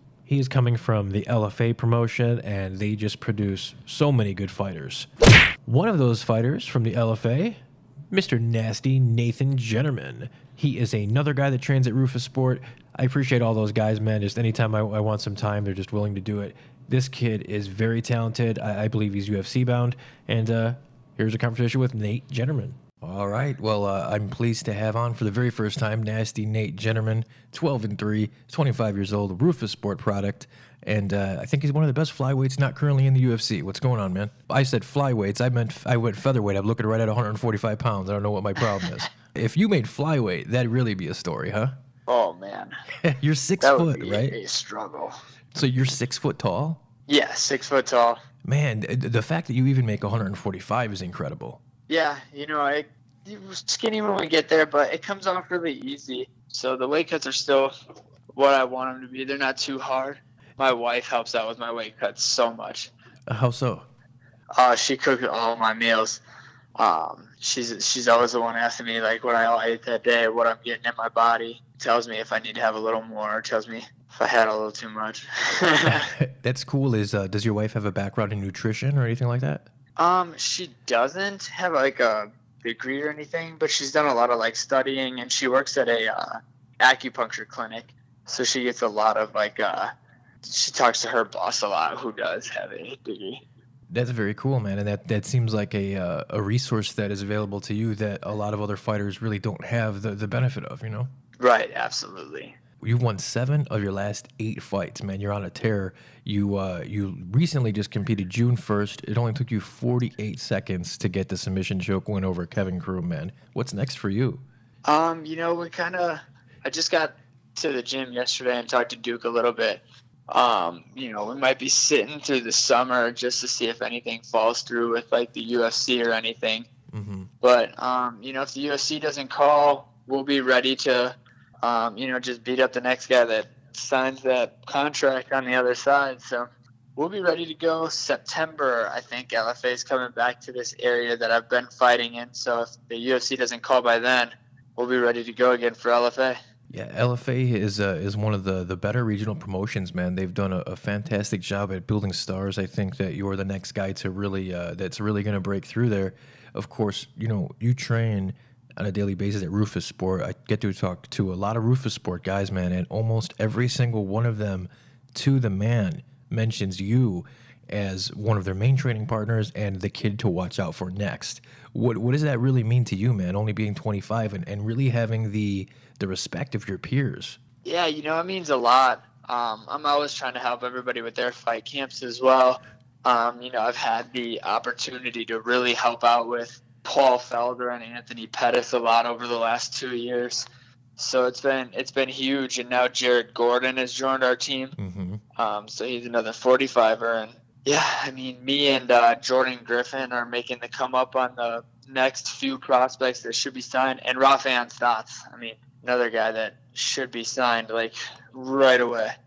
He is coming from the LFA promotion, and they just produce so many good fighters. One of those fighters from the LFA, Mr. Nasty Nathan Jennerman. He is another guy that trains at Roufusport. I appreciate all those guys, man. Just anytime I, I want some time, they're just willing to do it. This kid is very talented. I, I believe he's UFC bound. And uh, here's a conversation with Nate Jennerman. All right. Well, uh, I'm pleased to have on for the very first time Nasty Nate Jennerman, 12 and 3, 25 years old, Roufusport product. And uh, I think he's one of the best flyweights not currently in the UFC. What's going on, man? I said flyweights. I meant I went featherweight. I'm looking right at 145 pounds. I don't know what my problem is. if you made flyweight, that'd really be a story, huh? Oh man, you're six that foot, would be right? a struggle. So you're six foot tall. Yeah, six foot tall. Man, th- the fact that you even make 145 is incredible. Yeah, you know, I skinny when we get there, but it comes off really easy. So the weight cuts are still what I want them to be. They're not too hard. My wife helps out with my weight cuts so much. Uh, How so? Uh, she cooks all my meals. Um, she's she's always the one asking me like what I ate that day, what I'm getting in my body. Tells me if I need to have a little more. Tells me if I had a little too much. That's cool. Is uh, does your wife have a background in nutrition or anything like that? Um, she doesn't have like a degree or anything, but she's done a lot of like studying, and she works at a uh, acupuncture clinic, so she gets a lot of like. Uh, she talks to her boss a lot, who does have a degree. That's very cool, man, and that, that seems like a uh, a resource that is available to you that a lot of other fighters really don't have the, the benefit of. You know, Right, absolutely. You won seven of your last eight fights, man. You're on a tear. You uh, you recently just competed June first. It only took you 48 seconds to get the submission choke win over Kevin Crew, man. What's next for you? Um, you know, we kind of. I just got to the gym yesterday and talked to Duke a little bit. Um, you know, we might be sitting through the summer just to see if anything falls through with like the UFC or anything. Mm-hmm. But um, you know, if the UFC doesn't call, we'll be ready to, um, you know, just beat up the next guy that signs that contract on the other side. So we'll be ready to go September. I think LFA is coming back to this area that I've been fighting in. So if the UFC doesn't call by then, we'll be ready to go again for LFA. Yeah, LFA is uh, is one of the, the better regional promotions, man. They've done a, a fantastic job at building stars. I think that you're the next guy to really uh, that's really going to break through there. Of course, you know you train on a daily basis at Roufusport. I get to talk to a lot of Rufus Sport guys, man, and almost every single one of them, to the man, mentions you as one of their main training partners and the kid to watch out for next. What what does that really mean to you, man? Only being 25 and, and really having the the respect of your peers. Yeah, you know, it means a lot. Um, I'm always trying to help everybody with their fight camps as well. Um, you know, I've had the opportunity to really help out with Paul Felder and Anthony Pettis a lot over the last two years. So it's been it's been huge, and now Jared Gordon has joined our team. Mm-hmm. Um, so he's another 45er, and yeah, I mean, me and uh, Jordan Griffin are making the come up on the next few prospects that should be signed, and Raufeon Stots. I mean, another guy that should be signed like right away.